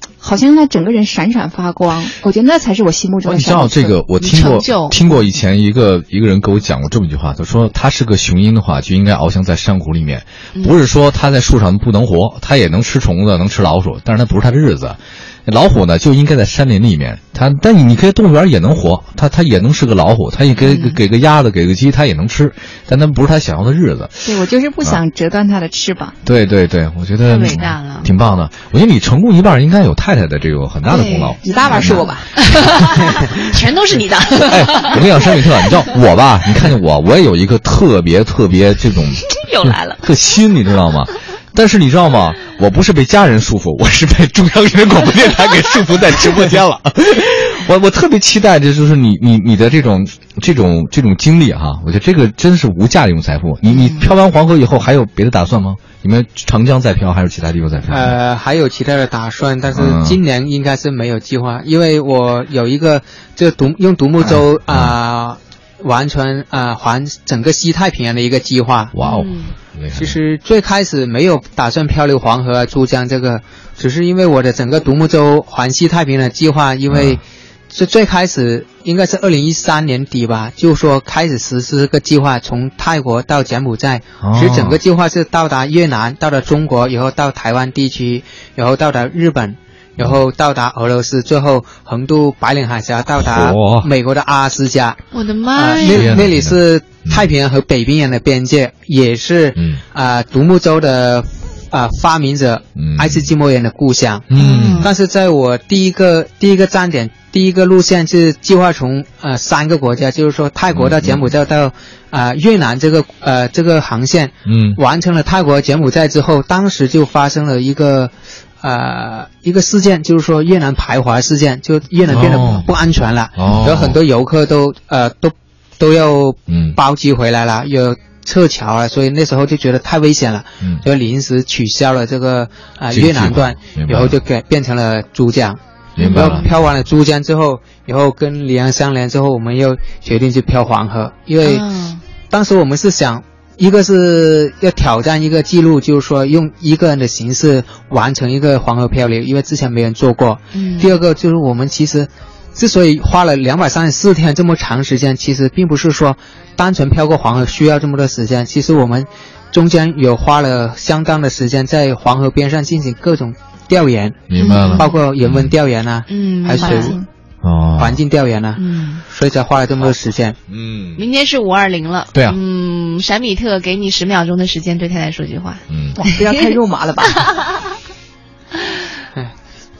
好像他整个人闪闪发 光。我觉得那才是我心目中我哦的你知闪道闪这个，我你听成就过听过以前一个一个人给我讲过这么一句话，他说他是个雄鹰的话，就应该翱翔在山谷里面，嗯不是说他在树上不能活，他也能吃虫子，能吃老鼠，但是他不是他的日子。老虎呢，就应该在山林里面，它但你你可以动物园也能活，它它也能是个老虎，它也给嗯给给个鸭子，给个鸡，它也能吃，但那不是他想要的日子。对，我就是不想折断他的翅膀。对对对，我觉得太伟大了挺棒的。我觉得你成功一半应该有太太的这个很大的功劳。你爸爸是我吧？全都是你的。哎，我跟你讲，山米特， 你知道我吧？你看见我，我也有一个特别特别这种又来了，个心，你知道吗？但是你知道吗？我不是被家人束缚，我是被中央人民广播电台给束缚在直播间了。我我特别期待，这就是你你你的这种这种这种经历哈、我觉得这个真是无价的一种财富。你嗯你漂完黄河以后还有别的打算吗？你们长江再漂，还有其他地方再漂？呃，还有其他的打算，但是嗯今年应该是没有计划，因为我有一个这独用独木舟哎啊、完全啊、环整个西太平洋的一个计划。哇哦嗯，厉害其实最开始没有打算漂流黄河、珠江这个，只是因为我的整个独木舟环西太平洋的计划，因为嗯最最开始应该是二零一三年底吧，就说开始实施这个计划，从泰国到柬埔寨，哦其实整个计划是到达越南，到达中国，然后到台湾地区，然后到达日本。然后到达俄罗斯，最后横渡白令海峡，到达嚯美国的阿拉斯加。我的啊，妈呀！天那哪那里是嗯太平洋和北冰洋的边界，也是嗯啊独木舟的啊发明者嗯爱斯基摩人的故乡。嗯但是在我第一个第一个站点，第一个路线是计划从呃三个国家，就是说泰国到柬埔寨到啊、越南这个呃这个航线，嗯完成了泰国柬埔寨之后，当时就发生了一个。呃，一个事件就是说越南排华事件，就越南变哦得不安全了，哦有很多游客都呃都都要嗯包机回来了，又撤侨了，所以那时候就觉得太危险了，嗯就临时取消了这个啊、呃这个越南段计划明，白然后就改变成了珠江。明白然了后。漂完了珠江之后，然后跟李阳商量之后，我们又决定去漂黄河，因为、啊当时我们是想，一个是要挑战一个记录，就是说用一个人的形式完成一个黄河漂流，因为之前没人做过。嗯第二个就是我们其实之所以花了两百三十四天这么长时间，其实并不是说单纯漂过黄河需要这么多时间，其实我们中间有花了相当的时间在黄河边上进行各种调研，明白了包括人文调研啊，嗯，还水明白文哦，环境调研啊，嗯，所以才花了这么多时间。嗯明天是五二零了。对啊嗯，闪米特给你十秒钟的时间对太太说句话。嗯，哇， 不要太肉麻了吧？